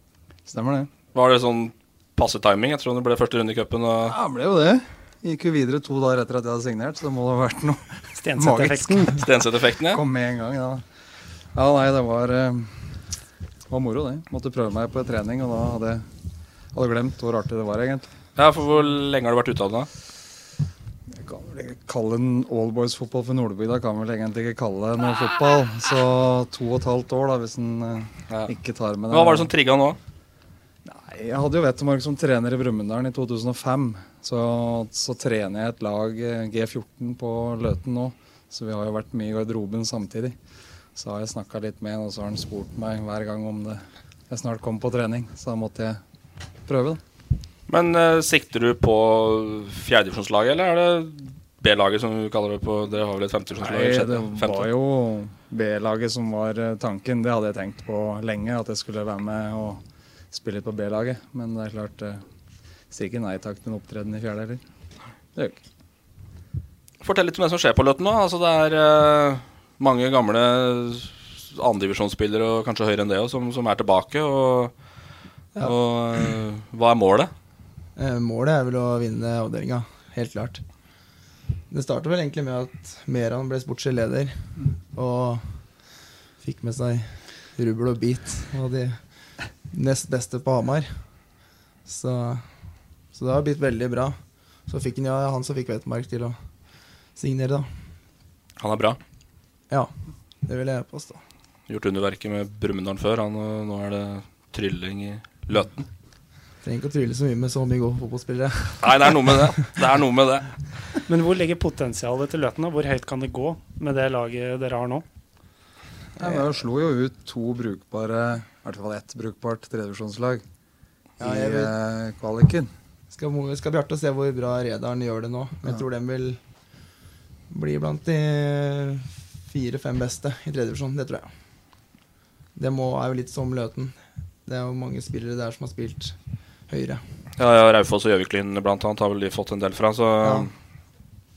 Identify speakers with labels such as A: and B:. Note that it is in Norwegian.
A: Stemmer det.
B: Var det sånn passe timing? Jeg tror det ble første runde i cupen. og-
A: Ja, det ble jo det. Gikk jo videre to dager etter at jeg hadde signert, så det må da ha vært noe magisk.
B: Stenseth-effekten. Stenseth-effekten, ja.
A: Kom med en gang, ja. Ja, nei, det var, eh, var moro, det. Måtte prøve meg på trening, og da hadde jeg hadde glemt hvor artig det var, egentlig.
B: Ja, for Hvor lenge har du vært ute av det? da?
A: Kalle en allboys-fotball for Nordbygda kan vel egentlig ikke kalle det noe fotball. Så to og et halvt år, da, hvis en eh, ikke tar med det.
B: Hva var det som trigga nå?
A: Nei, Jeg hadde jo Vettemark som trener i Brumunddal i 2005. Så, så trener jeg et lag, eh, G14, på Løten nå. Så vi har jo vært mye i garderoben samtidig. Så har jeg snakka litt med han, og så har han spurt meg hver gang om det jeg snart kom på trening. Så da måtte jeg prøve, da.
B: Men eh, sikter du på fjerdedivisjonslaget, eller er det B-laget som vi kaller det på Dere har vel et femtedivisjonslag?
A: Nei,
B: sjette,
A: det
B: femte?
A: var jo B-laget som var eh, tanken. Det hadde jeg tenkt på lenge, at jeg skulle være med og spille litt på B-laget. Men det er klart, eh, sier ikke nei takk til en opptreden i fjerde heller. Det gjør jeg ikke.
B: Fortell litt om det som skjer på Løten nå. Altså, det er eh, mange gamle andredivisjonsspillere, og kanskje høyere enn det også, som, som er tilbake. Og, og eh, hva er målet?
C: Eh, Målet er vel å vinne avdelinga, helt klart. Det startet vel egentlig med at Meran ble sportslig leder og fikk med seg rubbel og bit og de nest beste på Hamar. Så, så det har blitt veldig bra. Så fikk han, ja, han som fikk Vetmark til å signere, da.
B: Han er bra.
C: Ja, det vil jeg påstå.
B: Gjort underverket med Brumunddal før. Han, og nå er det trylling i Løten.
C: Trenger ikke å tvile så mye med så mye gode fotballspillere.
B: Nei, det er noe med det. Det er noe med det.
D: Men hvor ligger potensialet til Løten? da? Hvor høyt kan det gå med det laget dere har nå?
A: Nei, men Jeg slo jo ut to brukbare, i hvert fall ett brukbart tredjevisjonslag
C: Ja,
A: i
C: jeg vet.
A: eh, kvaliken.
C: Skal, mo- skal Bjarte se hvor bra Redaren gjør det nå. Men
A: Ja.
C: jeg tror den vil bli blant de fire-fem beste i tredje divisjon. Det tror jeg. Det må, er jo litt som Løten. Det er jo mange spillere der som har spilt høyere.
B: Ja, ja Raufoss og Gjøviklyn blant annet har vel de fått en del fra, så